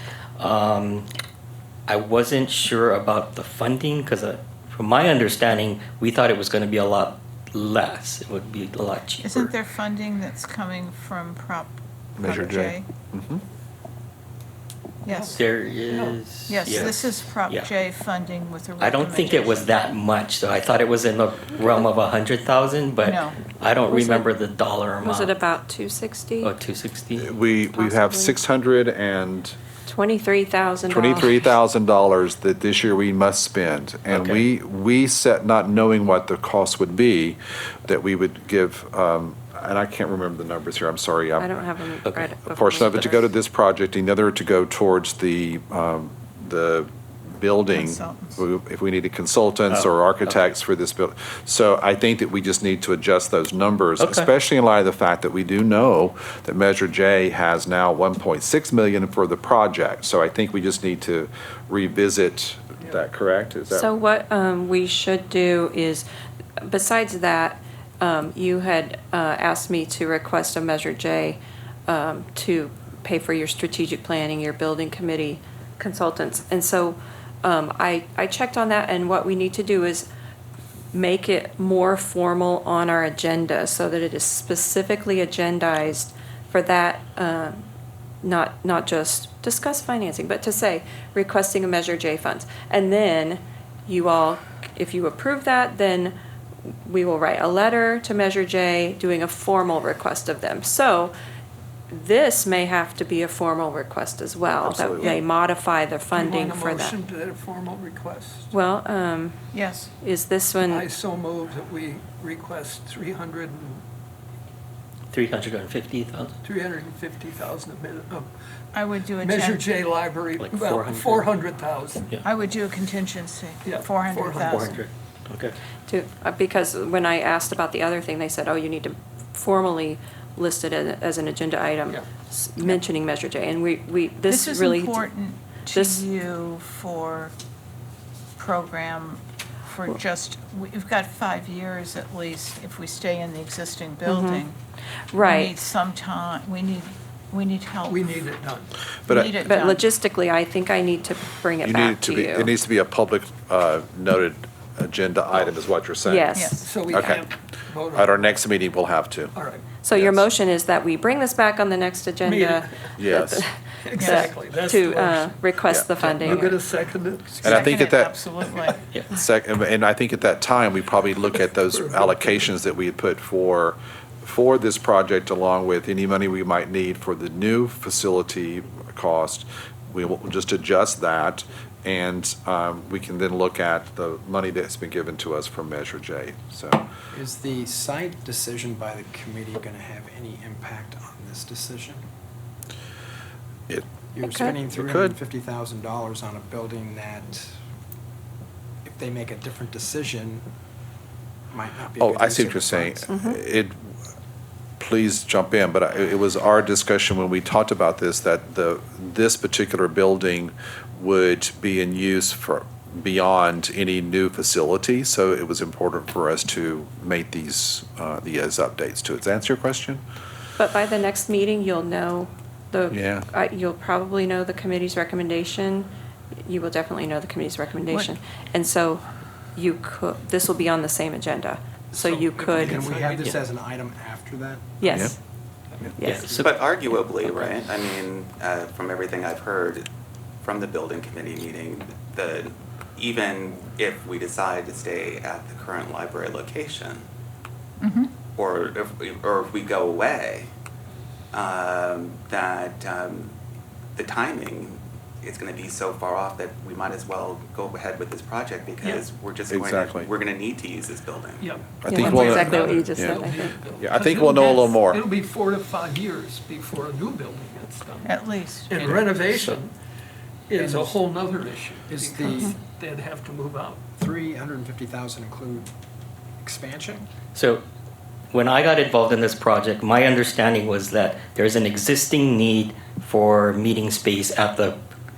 Um, I wasn't sure about the funding because, uh, from my understanding, we thought it was going to be a lot less. It would be a lot cheaper. Isn't there funding that's coming from Prop? Prop Measure J. Mm-hmm. Mhm. Yes, There is. yes, this is Prop Yeah. J funding with a I don't think it was that recommendation. much, so I thought it was in the realm of a hundred thousand, but No. I don't Was it- remember the dollar amount. Was it about Oh, 260? two sixty? We, we have Possibly. six hundred and $23,000. twenty-three thousand dollars that this year we must spend. And Okay. we, we set, not knowing what the cost would be, that we would give, um, and I can't remember the numbers here, I'm sorry. I'm- I don't have them Okay. right. A portion of it to go to this. this project, another to go towards the, um, the building. Consultants. If we needed consultants Oh, or okay. architects for this building. So I think that we just need to adjust those numbers, Okay. especially in light of the fact that we do know that Measure J has now 1.6 million for the project. So I think we just need to revisit that, correct? Is that- So what um, we should do is, besides that, um, you had uh, asked me to request a Measure J um, to pay for your strategic planning, your building committee consultants. And so um, I, I checked on that, and what we need to do is make it more formal on our agenda so that it is specifically agendized for that um, not, not just discuss financing, but to say requesting a Measure J funds. And then you all, if you approve that, then we will write a letter to Measure J doing a formal request of them. So this may have to be a formal request as well. Absolutely. That they modify the funding You for want a that. motion to that formal request? Well, um, Yes, is this one? I so move that we request 300, and- Three hundred and fifty thousand? 350,000 of mi- of I would do a. Measure gen- J library, Like well, 400. 400,000. Yeah. I would do a contingency, Yeah, four hundred 400,000. Four thousand. hundred, okay. To, uh, because when I asked about the other thing, they said, oh, you need to formally list it as, as an agenda item, Yeah. s- mentioning Measure J, and we, we, this is really. important to this- you for program, for just, we've got five years at least, if we stay in the existing Mm-hmm. building. We need Right, some time, we need, we need help. We need it done. But I- Need it but done. logistically, I think I need to bring it You need back it to be- It you. needs to be a public uh, noted agenda item is what you're saying. Yes, Yes. So we Okay. can't vote on At our it. next meeting, we'll have to. All right, so your Yes. motion is that we bring this back on the next agenda. Yes. exactly. That's the To, uh, motion. request Yeah. the funding. You gonna second it? And I Second think that it, that- Absolutely. Second, and I think at that time, we probably look at those allocations that we had put for, for this project along with any money we might need for the new facility cost. We will just adjust that and um, we can then look at the money that's been given to us from Measure J. So Is the site decision by the committee going to have any impact on this decision? it, You're It could. spending It three could. hundred and fifty thousand dollars on a building that, if they make a different decision, might not be a oh, good I use see of what the you're saying. Uh, funds. It, please jump in, but I- it was our discussion when we talked about this, that the, this particular building would be in use for, beyond any new facility, so it was important for us to make these, uh, these updates to it. Does that answer your question? But by the next meeting, you'll know the. Yeah. uh, You'll probably know the committee's recommendation. You will definitely know the committee's recommendation. And so you could, this will be on the same agenda. So you Can could, we have this as an item after that? yes, Yeah, yes. so- But arguably, right, I mean, uh, from everything I've heard from the building committee meeting, the, even if we decide to stay at the current library location, Mhm. or if, we- or if we go away, um, that, um, the timing is gonna be so far off that we might as well go ahead with this project because we're just going Exactly. to, we're gonna need to use this building. Yeah. I Yeah, think that's we'll- exactly what you just yeah. said, I think. Yeah, I think we'll know a little more. It'll be four to five years before a new building gets done. At least. And renovation is a whole nother issue, Is because the- they'd have to move out. Three hundred and fifty thousand include expansion? So when I got involved in this project, my understanding was that there's an existing need for meeting space at the